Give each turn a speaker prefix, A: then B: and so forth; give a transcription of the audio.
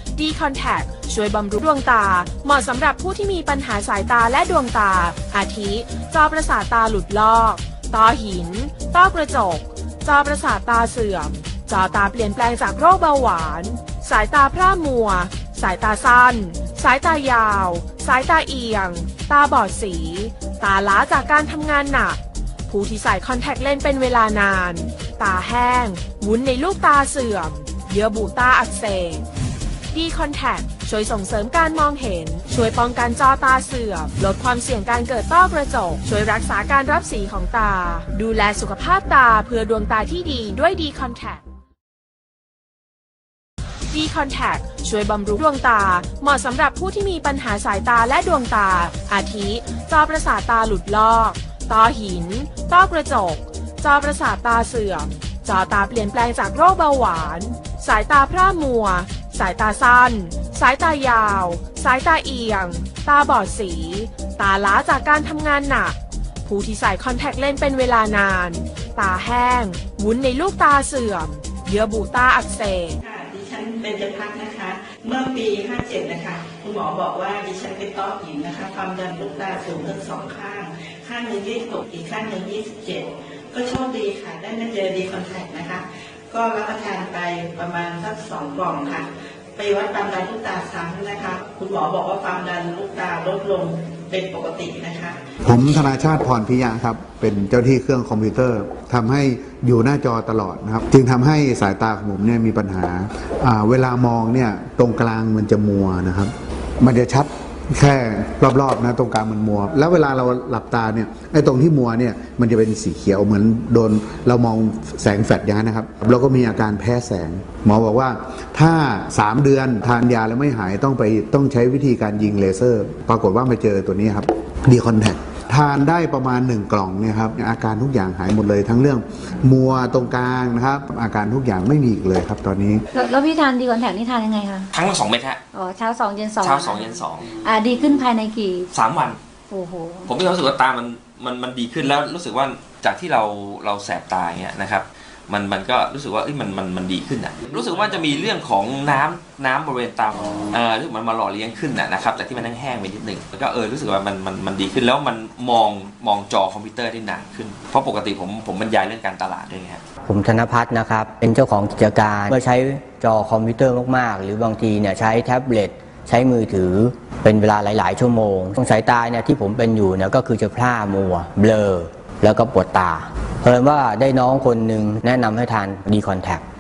A: D Contact ช่วยบำรุงดวงตา เหมาะสำหรับผู้ที่มีปัญหาสายตาและดวงตา อาทิ จอประสาทตาหลุดลอก ต้อหิน ต้อกระจก จอประสาทตาเสื่อม จอตาเปลี่ยนแปลงจากโรคเบาหวาน สายตาพร่ามัว สายตาสั้น สายตายาว สายตาเอียง ตาบอดสี ตาล้าจากการทำงานหนัก ผู้ที่ใส่คอนแทคเลนส์เป็นเวลานาน ตาแห้งวุ้นในลูกตาเสื่อม เยื่อบุตาอักเสบ ดีคอนแทคช่วยส่งเสริมการมองเห็น ช่วยป้องกันจอตาเสื่อม ลดความเสี่ยงการเกิดต้อกระจก ช่วยรักษาการรับสีของตา ดูแลสุขภาพตาเพื่อดวงตาที่ดีด้วยดีคอนแทคดีคอนแทคช่วยบำรุงดวงตา เหมาะสำหรับผู้ที่มีปัญหาสายตาและดวงตา อาทิ จอประสาทตาหลุดลอก ต้อหิน ต้อกระจก จอประสาทตาเสื่อม จอตาเปลี่ยนแปลงจากโรคเบาหวาน สายตาพร่ามัว สายตาสั้น สายตายาว สายตาเอียง ตาบอดสี ตาล้าจากการทำงานหนัก ผู้ที่ใส่คอนแทคเลนส์เป็นเวลานาน ตาแห้ง วุ้นในลูกตาเสื่อม เยื่อบุตาอักเสบ
B: ค่ะดิฉันเป็นจพัฒน์นะคะ เมื่อปี 57 นะคะ คุณหมอบอกว่าดิฉันเป็นต้อหินนะคะ ความดันลูกตาสูงทั้งสองข้าง ข้างหนึ่ง26อีกข้างหนึ่ง27ก็โชคดีค่ะ ได้มาเจอดีคอนแทคนะคะ ก็รับประทานไปประมาณสักสองกล่องค่ะ ไปวัดความดันลูกตาซ้ำนะคะ คุณหมอบอกว่าความดันลูกตาลดลงเป็นปกตินะคะ
C: ผมธนาชาติพรพิยะครับ เป็นเจ้าที่เครื่องคอมพิวเตอร์ทำให้อยู่หน้าจอตลอดนะครับ จึงทำให้สายตาของผมเนี่ยมีปัญหาอ่าเวลามองเนี่ยตรงกลางมันจะมัวนะครับ มันจะชัด แค่รอบๆนะตรงกลางมันมัว แล้วเวลาเราหลับตาเนี่ยไอ้ตรงที่มัวเนี่ยมันจะเป็นสีเขียวเหมือนโดนเรามองแสงแฟลชอย่างนั้นนะครับเราก็มีอาการแพ้แสง หมอบอกว่าถ้า 3 เดือนทานยาแล้วไม่หายต้องไปต้องใช้วิธีการยิงเลเซอร์ ปรากฏว่ามาเจอตัวนี้ครับดีคอนแทค ทานได้ประมาณ 1 กล่องเนี่ยครับอาการทุกอย่างหายหมดเลยทั้งเรื่องมัวตรงกลางนะครับ อาการทุกอย่างไม่มีอีกเลยครับตอนนี้
D: แล้วแล้วพี่ทานดีคอนแทคนี่ทานยังไงคะ
E: ครั้งละสองเม็ดฮะ
D: อ๋อเช้าสองเย็นสอง
E: เช้าสองเย็นสอง
D: อ่าดีขึ้นภายในกี่
E: สามวัน
D: โอ้โห
E: ผมมีความรู้สึกว่าตามันมันมันดีขึ้นแล้วรู้สึกว่าจากที่เราเราแสบตาเงี้ยนะครับ มันมันก็รู้สึกว่าเอ้ยมันมันมันดีขึ้นอะรู้สึกว่าจะมีเรื่องของน้ำน้ำบริเวณตามเอ่อรู้สึกมันมาหล่อเลี้ยงขึ้นนะนะครับจากที่มันแห้งๆไปนิดหนึ่งแล้วก็เออรู้สึกว่ามันมันมันดีขึ้นแล้วมันมองมองจอคอมพิวเตอร์ได้นานขึ้น เพราะปกติผมผมบรรยายเรื่องการตลาดด้วยไงฮะ
F: ผมธนพัฒน์นะครับเป็นเจ้าของกิจการเมื่อใช้จอคอมพิวเตอร์มากๆ หรือบางทีเนี่ยใช้แท็บเล็ตใช้มือถือเป็นเวลาหลาย ๆ ชั่วโมงตรงสายตาเนี่ยที่ผมเป็นอยู่เนี่ยก็คือจะพร่ามัวเบลอ แล้วก็ปวดตาเพราะว่าได้น้องคนหนึ่งแนะนำให้ทานดีคอนแทค